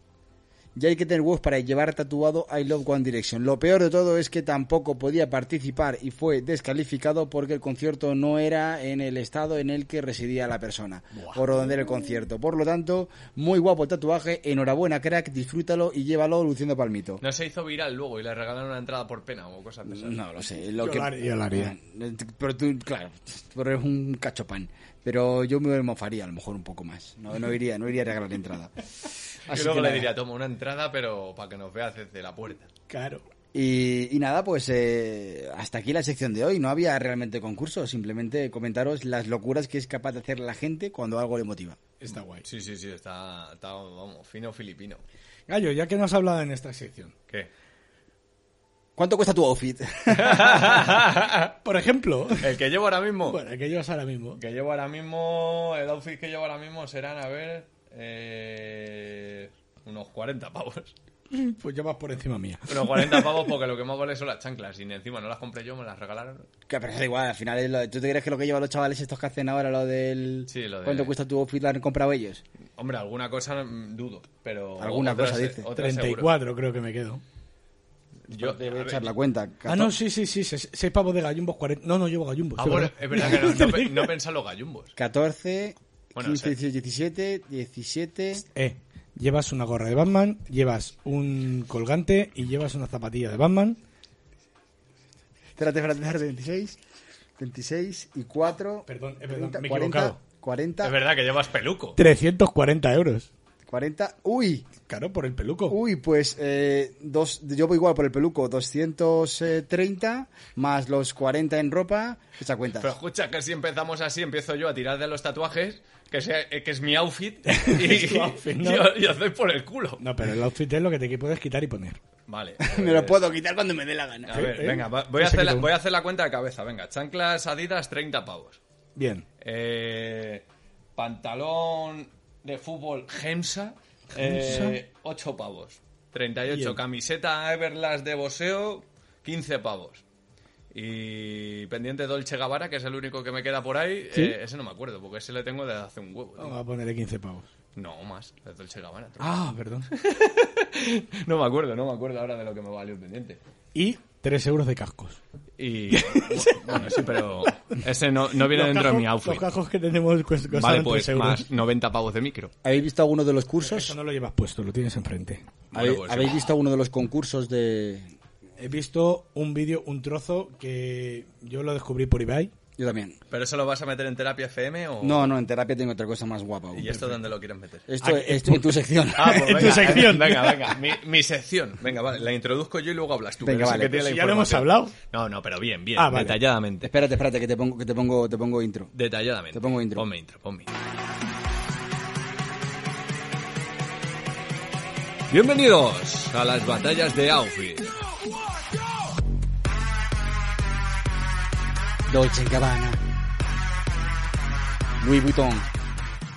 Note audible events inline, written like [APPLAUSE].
Ya hay que tener huevos para llevar tatuado I Love One Direction. Lo peor de todo es que tampoco podía participar y fue descalificado porque el concierto no era en el estado en el que residía la persona por donde era el concierto. Por lo tanto, muy guapo el tatuaje, enhorabuena crack, disfrútalo y llévalo luciendo palmito. No se hizo viral luego y le regalaron una entrada por pena o cosas de esas. Pues No lo sé. Lo Yo que... lo haría, yo lo haría. Pero tú, claro, tú eres un cachopán. Pero yo me mofaría a lo mejor un poco más. No, no iría, no iría a regalar [LAUGHS] entrada. y Así luego que le nada. diría, toma una entrada, pero para que nos veas desde la puerta. Claro. Y, y nada, pues eh, hasta aquí la sección de hoy. No había realmente concurso, simplemente comentaros las locuras que es capaz de hacer la gente cuando algo le motiva. Está guay. Sí, sí, sí, está, está vamos, fino filipino. Gallo, ya que no has hablado en esta sección. ¿Qué? ¿Cuánto cuesta tu outfit? [LAUGHS] Por ejemplo, [LAUGHS] El que llevo ahora mismo. bueno, que llevas ahora mismo. El que llevo ahora mismo, el outfit que llevo ahora mismo serán, a ver, eh, unos 40 pavos. Pues llevas por encima mía. Unos 40 [LAUGHS] pavos porque lo que más vale son las chanclas. Y encima no las compré yo, me las regalaron. que pero da igual, al final, es lo- ¿tú te crees que lo que llevan los chavales estos que hacen ahora, lo del... Sí, lo de- ¿Cuánto cuesta tu outfit? ¿Lo han comprado ellos? Hombre, alguna cosa mm, dudo, pero... Alguna otras- cosa, dice. otras seguro. 34 creo que me quedo. Yo, Te voy a a ver, echar la cuenta. Ah, no, sí, sí, sí. 6 pavos de gallumbos, 40. No, no llevo gallumbos. Ah, sí, bueno, ¿verdad? es verdad que [LAUGHS] no, no, pe- no pensaba los gallumbos. 14, Bueno, 15, o sea- 18, 17, 17... Eh, llevas una gorra de Batman, llevas un colgante y llevas una zapatilla de Batman. Espérate, espérate, espérate, 26, 26 y 4... Perdón, es verdad, me 40, he equivocado. 40, Es verdad que llevas peluco. 340 euros. 40... ¡Uy! Claro, por el peluco. Uy, pues eh, dos, yo voy igual por el peluco, 230 más los 40 en ropa, esa cuenta. Pero escucha, que si empezamos así, empiezo yo a tirar de los tatuajes, que, sea, eh, que es mi outfit, [LAUGHS] y tu outfit, ¿no? yo, yo doy por el culo. No, pero el outfit es lo que te puedes quitar y poner. [LAUGHS] Vale. [LAUGHS] Me lo pues- puedo quitar cuando me dé la gana. A ver, Eh, eh. venga, va- voy a, No sé hacer qué la, tengo. voy a hacer la cuenta de cabeza. Venga, chanclas Adidas, 30 pavos. Bien. Eh, pantalón de fútbol Gemsa, eh, 8 pavos. 38. Bien. Camiseta Everlast de boxeo, 15 pavos. Y pendiente Dolce Gabbana, que es el único que me queda por ahí. ¿Sí? eh, ese no me acuerdo, porque ese le tengo desde hace un huevo. tío. Vamos a ponerle 15 pavos. No, más, de Dolce Gabbana. tronco. Ah, perdón. No me acuerdo, no me acuerdo ahora de lo que me valió el pendiente. Y 3 euros de cascos. [LAUGHS] Y bueno, sí, pero ese no, no viene Los dentro cascos- de mi outfit. Los cascos que tenemos cuest- costaban Vale, pues 3 euros. más 90 pavos de micro. ¿Habéis visto alguno de los Eso cursos? no lo llevas puesto, lo tienes enfrente. ¿Habéis, Bueno, pues, habéis visto alguno de los concursos de...? He visto un vídeo, un trozo que yo lo descubrí por eBay. Yo también. ¿Pero eso lo vas a meter en terapia FM o.? No, no, en terapia tengo otra cosa más guapa. aún. Oh. ¿Y esto dónde lo quieres meter? Esto esto en tu sección. pues [LAUGHS] En tu sección. Venga, venga. Mi, mi sección. Venga, vale. La introduzco yo y luego hablas tú. Venga, pero sí vale, que tiene pues la si ya lo hemos información. hablado. No, no, pero bien, bien. Ah, vale. Detalladamente. espérate, espérate, que te pongo, que te pongo, te pongo intro. Detalladamente. Te pongo intro. Ponme intro, ponme intro. Bienvenidos a las batallas de outfit. [LAUGHS] Dolce Gabbana. Louis Vuitton.